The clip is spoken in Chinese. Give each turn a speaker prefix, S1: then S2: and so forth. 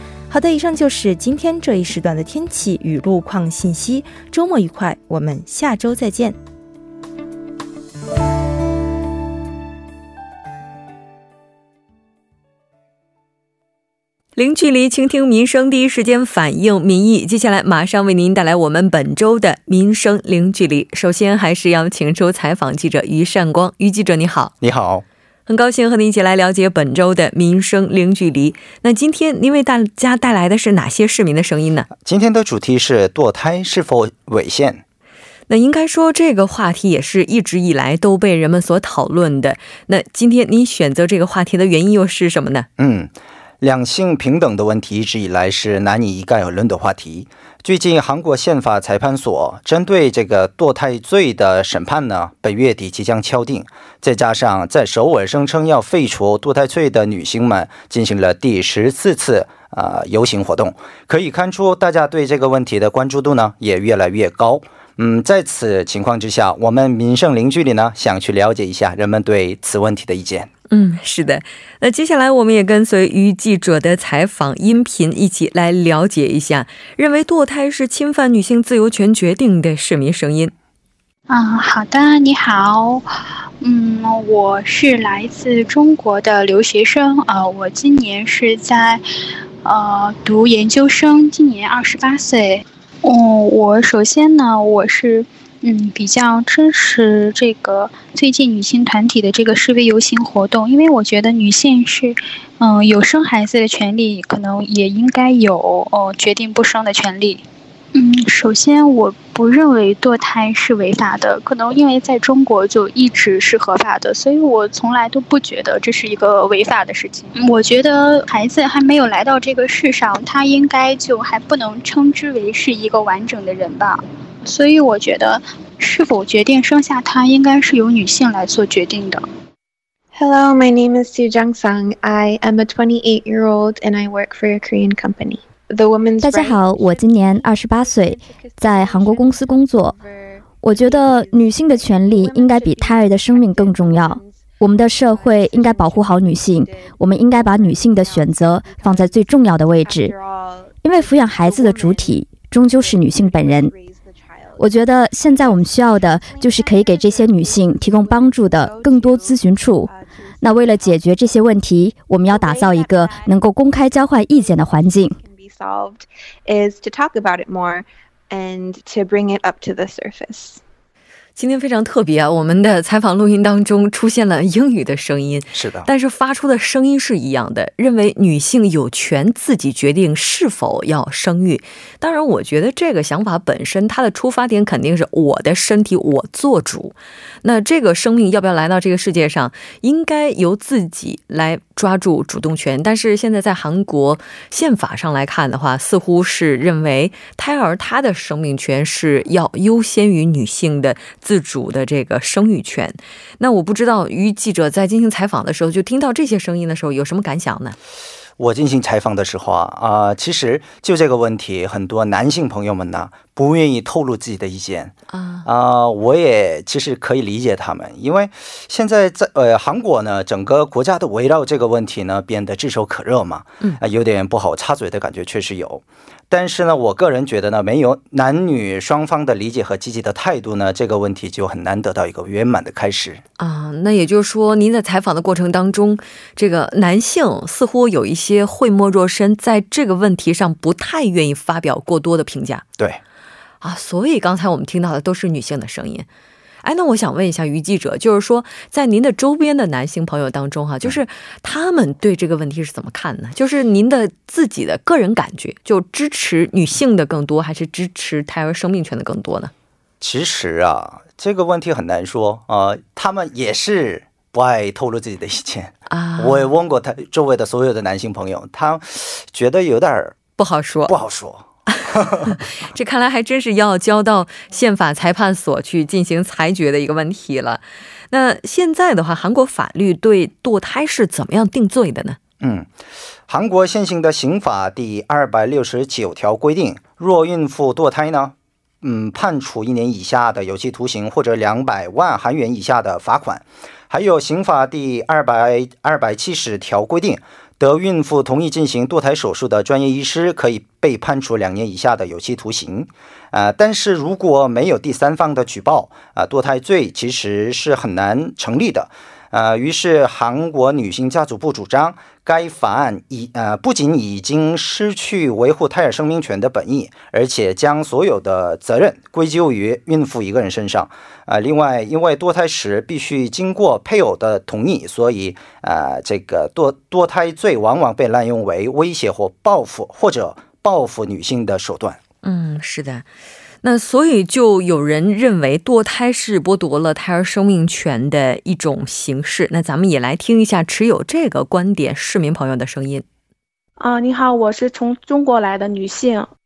S1: 好的，以上就是今天这一时段的天气与路况信息。周末愉快，我们下周再见。
S2: 零距离倾听民生，第一时间反映民意。接下来马上为您带来我们本周的民生零距离。首先还是要请出采访记者于善光，于记者你好，
S3: 你好，
S2: 很高兴和您一起来了解本周的民生零距离。那今天您为大家带来的是哪些市民的声音呢？
S3: 今天的主题是堕胎是否违宪？
S2: 那应该说这个话题也是一直以来都被人们所讨论的。那今天您选择这个话题的原因又是什么呢？
S3: 嗯，两性平等的问题一直以来是难以一概而论的话题。最近，韩国宪法裁判所针对这个堕胎罪的审判呢，本月底即将敲定。再加上在首尔声称要废除堕胎罪的女性们进行了第十四次呃游行活动，可以看出大家对这个问题的关注度呢也越来越高。嗯，在此情况之下，我们民生零距离呢想去了解一下人们对此问题的意见。
S2: 嗯，是的。那接下来我们也跟随于记者的采访音频一起来了解一下，认为堕胎是侵犯女性自由权决定的市民声音。
S4: 嗯，好的，你好，嗯，我是来自中国的留学生，呃，我今年是在呃读研究生，今年二十八岁。嗯，我首先呢，我是嗯比较支持这个最近女性团体的这个示威游行活动，因为我觉得女性是嗯有生孩子的权利，可能也应该有哦决定不生的权利。嗯，首先我不认为堕胎是违法的，可能因为在中国就一直是合法的，所以我从来都不觉得这是一个违法的事情。我觉得孩子还没有来到这个世上，他应该就还不能称之为是一个完整的人吧。所以我觉得，是否决定生下他，应该是由女性来做决定的。
S5: Hello, my name is Su Jung Sung. I am a 28 year old and I work for a Korean company.
S6: The woman's 大家好，我今年二十八岁，在韩国公司工作。我觉得女性的权利应该比胎儿的生命更重要。我们的社会应该保护好女性，我们应该把女性的选择放在最重要的位置，因为抚养孩子的主体终究是女性本人。我觉得现在我们需要的就是可以给这些女性提供帮助的更多咨询处。那为了解决这些问题，我们要打造一个能够公开交换意见的环境。
S5: solved is to talk about it more and to bring it up to the surface.
S2: 今天非常特别啊！我们的采访录音当中出现了英语的声音，
S3: 是的，
S2: 但是发出的声音是一样的，认为女性有权自己决定是否要生育。当然，我觉得这个想法本身，它的出发点肯定是我的身体我做主。那这个生命要不要来到这个世界上，应该由自己来抓住主动权。但是现在在韩国宪法上来看的话，似乎是认为胎儿他的生命权是要优先于女性的。自主的这个生育权，那我不知道于记者在进行采访的时候，就听到这些声音的时候，有什么感想呢？
S3: 我进行采访的时候啊，啊，其实就这个问题，很多男性朋友们呢不愿意透露自己的意见啊啊，我也其实可以理解他们，因为现在在呃韩国呢，整个国家都围绕这个问题呢变得炙手可热嘛，嗯啊，有点不好插嘴的感觉，确实有。但是呢，我个人觉得呢，没有男女双方的理解和积极的态度呢，这个问题就很难得到一个圆满的开始
S2: 啊。那也就是说，您在采访的过程当中，这个男性似乎有一些讳莫若深，在这个问题上不太愿意发表过多的评价。
S3: 对，
S2: 啊，所以刚才我们听到的都是女性的声音。哎，那我想问一下于记者，就是说，在您的周边的男性朋友当中，哈，就是他们对这个问题是怎么看呢？就是您的自己的个人感觉，就支持女性的更多，还是支持胎儿生命权的更多呢？
S3: 其实啊，这个问题很难说啊，他们也是不爱透露自己的意见 啊。我也问过他周围的所有的男性朋友，他觉得有点
S2: 不好说，
S3: 不好说。
S2: 这看来还真是要交到宪法裁判所去进行裁决的一个问题了。那现在的话，韩国法律对堕胎是怎么样定罪的呢？
S3: 嗯，韩国现行的刑法第二百六十九条规定，若孕妇堕胎呢，嗯，判处一年以下的有期徒刑或者两百万韩元以下的罚款。还有刑法第二百二百七十条规定。得孕妇同意进行堕胎手术的专业医师可以被判处两年以下的有期徒刑，啊，但是如果没有第三方的举报，啊，堕胎罪其实是很难成立的。呃，于是韩国女性家族部主张，该法案已呃不仅已经失去维护胎儿生命权的本意，而且将所有的责任归咎于孕妇一个人身上。啊，另外，因为堕胎时必须经过配偶的同意，所以呃，这个堕堕胎罪往往被滥用为威胁或报复或者报复女性的手段。
S2: 嗯，是的。那所以就有人认为堕胎是剥夺了胎儿生命权的一种形式。那咱们也来听一下持有这个观点市民朋友的声音。
S7: 啊，你好，我是从中国来的女性。